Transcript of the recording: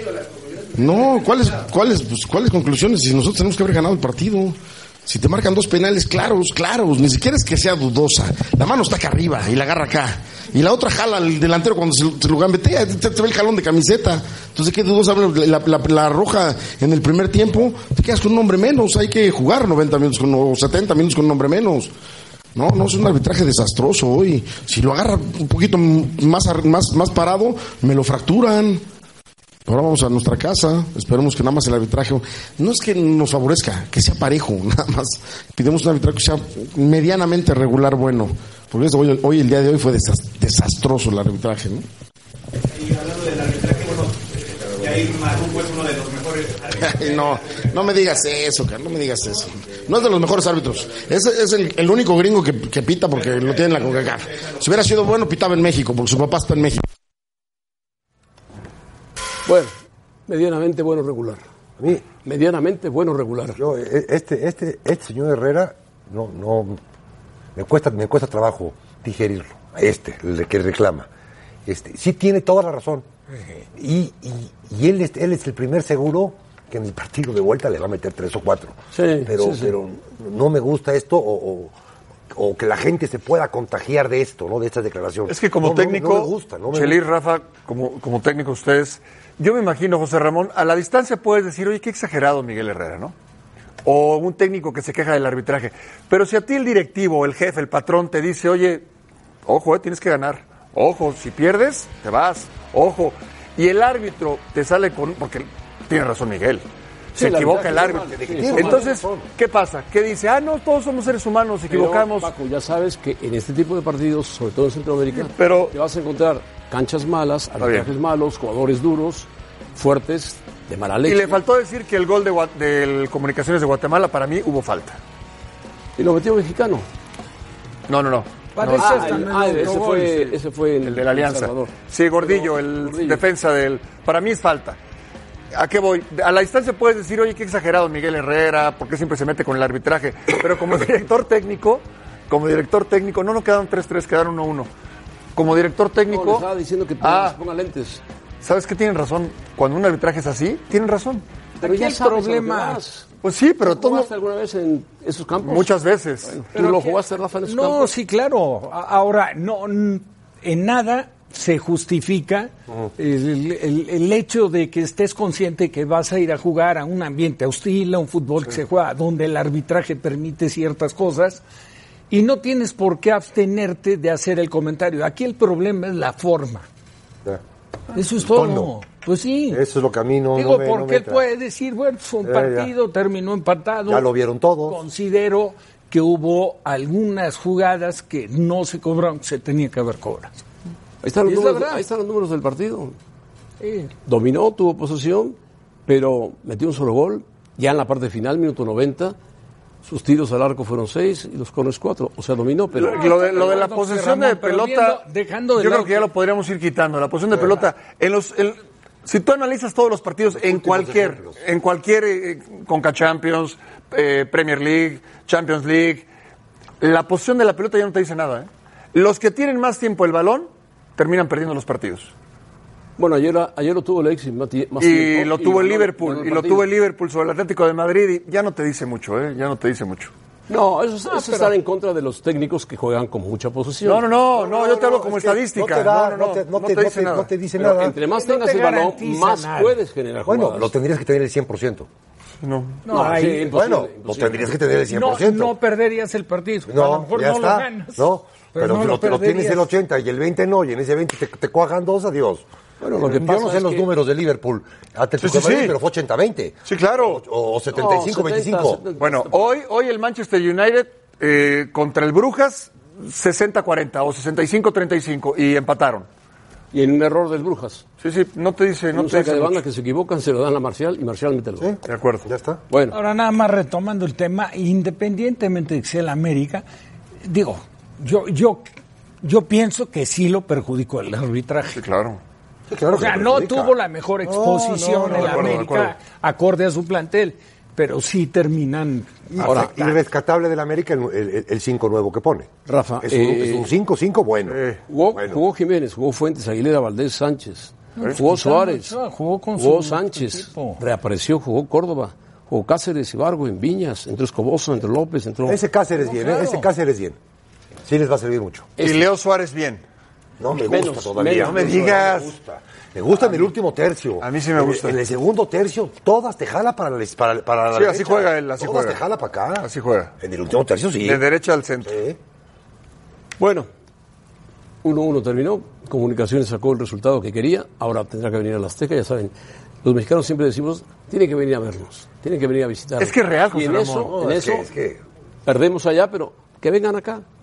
No, ¿cuáles, cuáles, pues, ¿cuáles conclusiones? Si nosotros tenemos que haber ganado el partido. Si te marcan dos penales claros, claros, ni siquiera es que sea dudosa. La mano está acá arriba y la agarra acá. Y la otra jala al delantero cuando se, lo- se lo gambetea, te, te ve el jalón de camiseta. Entonces, ¿qué dudosa? La, la- la roja en el primer tiempo, te quedas con un hombre menos. Hay que jugar 90 minutos con, o 70 minutos con un hombre menos. No, no es un arbitraje desastroso hoy. Si lo agarra un poquito más, ar- más, más parado, me lo fracturan. Ahora vamos a nuestra casa, esperemos que nada más el arbitraje, no es que nos favorezca, que sea parejo, nada más. Pidemos un arbitraje que sea medianamente regular, bueno. Porque eso hoy, hoy, el día de hoy fue desas- desastroso el arbitraje, ¿no? Ay, no, no me digas eso, cara, no me digas eso. No es de los mejores árbitros. Es, es el, el único gringo que, que pita porque lo tiene en la CONCACAF. Si hubiera sido bueno, pitaba en México, porque su papá está en México. Bueno, medianamente bueno regular. A mí, Medianamente bueno regular. yo, eh, este, este, este señor Herrera, no, no. Me cuesta, me cuesta trabajo digerirlo. A Este, el que reclama. Este, sí tiene toda la razón. Y, y- y él, es, él es el primer seguro que en el partido de vuelta le va a meter tres o cuatro. Sí, pero, sí, sí. pero no me gusta esto o, o- o que la gente se pueda contagiar de esto, ¿no? De esta declaración. Es que como No, no, no técnico, me gusta, no me Chelis, gusta. Rafa, como, como técnico ustedes, yo me imagino, José Ramón, a la distancia puedes decir, oye, qué exagerado Miguel Herrera, ¿no? O un técnico que se queja del arbitraje. Pero si a ti el directivo, el jefe, el patrón te dice, oye, ojo, eh, tienes que ganar. Ojo, si pierdes, te vas. Ojo. Y el árbitro te sale con. Porque tiene razón Miguel. Se el equivoca el arbitraje árbitro. es humano, sí, Entonces, ¿qué pasa? ¿Qué dice? Ah, no, todos somos seres humanos, nos Pero, equivocamos. Paco, ya sabes que en este tipo de partidos, sobre todo en Centroamérica, Pero- te vas a encontrar canchas malas, bien. arbitrajes malos, jugadores duros, fuertes, de mala Y leche. le faltó decir que el gol de, Gua- del Comunicaciones de Guatemala para mí hubo falta. Y lo metió mexicano. No, no, no. Parece No, Ah, hasta el- me ah, lo ese, robó, este. fue, dice. ese fue en El de la El Alianza. Salvador. Sí, Gordillo, el Gordillo. defensa del. Para mí es falta. ¿A qué voy? A la distancia puedes decir, oye, qué exagerado Miguel Herrera, porque siempre se mete con el arbitraje. Pero como director técnico, como director técnico, no, no quedaron 3-3, quedaron 1-1. Como director No, técnico. le estaba diciendo que Ah, ponga lentes. ¿sabes qué tienen razón? Cuando un arbitraje es así, tienen razón. Pero Aquí ya el sabes a lo que problema- vas. Pues sí, pero ¿Tú todo. jugaste alguna vez en esos campos? Muchas veces. ¿Tú lo que- jugaste, Rafa, en esos No, campos? sí, claro. A- Ahora, no, n- en nada se justifica el, el- el hecho de que estés consciente que vas a ir a jugar a un ambiente hostil, a un fútbol que se juega, donde el arbitraje permite ciertas cosas, y no tienes por qué abstenerte de hacer el comentario. Aquí el problema es la forma. Ya. Eso es todo. Tono. Pues sí. Eso es lo que a mí no. Digo, no me- no porque me él entra. puede decir, bueno, fue un Ya, partido, terminó empatado. Ya lo vieron todos. Considero que hubo algunas jugadas que no se cobraron, que se tenía que haber cobrado. Ahí están, los Y es la números, verdad. ahí están los números del partido. Dominó, tuvo posesión, pero metió un solo gol. Ya en la parte final, minuto 90, sus tiros al arco fueron seis y los corners cuatro. O sea, dominó, pero... Lo de, lo de la Perdón, posesión Ramón, de pero pelota, viendo- dejando de yo creo lado que ya que- lo podríamos ir quitando. La posesión de pelota, en los, en- si tú analizas todos los partidos en cualquier, en cualquier eh, Conca Champions, eh, Premier League, Champions League, la posición de la pelota ya no te dice nada. ¿eh? Los que tienen más tiempo el balón terminan perdiendo los partidos. Bueno, ayer, ayer lo tuvo el Leipzig más tie- más Y tiempo, lo tuvo el ganó- Liverpool, ganó y lo partido. tuvo el Liverpool sobre el Atlético de Madrid, y ya no te dice mucho, ¿eh? ya no te dice mucho. No, eso, es- Ah, eso es estar en contra de los técnicos que juegan con mucha posesión. No, no, no, no, yo te hablo como es que No estadística. te, da, no, no, te, no, te, no te- no te dice Pero nada. entre más No tengas te el balón, garantiza más nada. puedes generar Bueno, jugadas. lo tendrías que tener el 100%. No. No, No, ahí- sí, imposible, bueno, lo imposible. tendrías que tener el no, 100%. no perderías el partido. a lo No, mejor ya no está. lo ganas. no, pero, no si lo, lo perderías. tienes el 80 y el 20 no, y en ese 20 te, te cuajan dos, adiós. Bueno, lo que pasa Yo no sé es los que- números de Liverpool, Atlético Sí, sí, de Madrid, sí. pero fue 80-20. Sí, claro. O, o No, 75-25. 70, Bueno, hoy, hoy el Manchester United eh, contra el Brujas 60-40 o 65-35 y empataron. Y en un error del Brujas. Sí, sí, no te dice, no un te saque dice. de banda mucho. que se equivocan, se lo dan a Marcial y Marcial mete el gol. De acuerdo. ya está. Bueno, Ahora nada más retomando el tema, independientemente de que sea el América, digo, yo, yo, yo pienso que sí lo perjudicó el arbitraje. Sí, claro. Sí, claro O sea, que no perjudica. tuvo la mejor exposición no, no, en de acuerdo, de América acuerdo. acorde a su plantel, pero sí terminan. Y- Ahora- y rescatable del América el- el el 5 nuevo que pone. Rafa, Es un- eh, es un 5-5 bueno. jugó, Eh, Bueno. jugó Jiménez, jugó Fuentes, Aguilera, Valdés, Sánchez. Jugó Suárez, Ochoa jugó con jugó su Sánchez, equipo. reapareció, jugó Córdoba, jugó Cáceres, Ibargüen, Viñas, entró Escoboso, entró López, entró... Ese Cáceres bien, ¿eh? claro. ese Cáceres bien. Sí les va a servir mucho. Y Leo Suárez bien. No me Este. Menos, gusta todavía. menos. No me digas. Me gusta. Me gusta en el último tercio. a mí sí me gusta. En, en el segundo tercio, todas te jala para la para, para la Sí, así derecha. juega él, así todas juega. te jala para acá. Así juega. En el último tercio sí. De derecha al centro. Sí. Bueno, 1-1 terminó, Comunicaciones sacó el resultado que quería, ahora tendrá que venir a la Azteca, ya saben, los mexicanos siempre decimos, tienen que venir a vernos, tienen que venir a visitarnos. Es que es real, José Y en Ramón. eso, No, en es eso que- es que- perdemos allá, pero que vengan acá.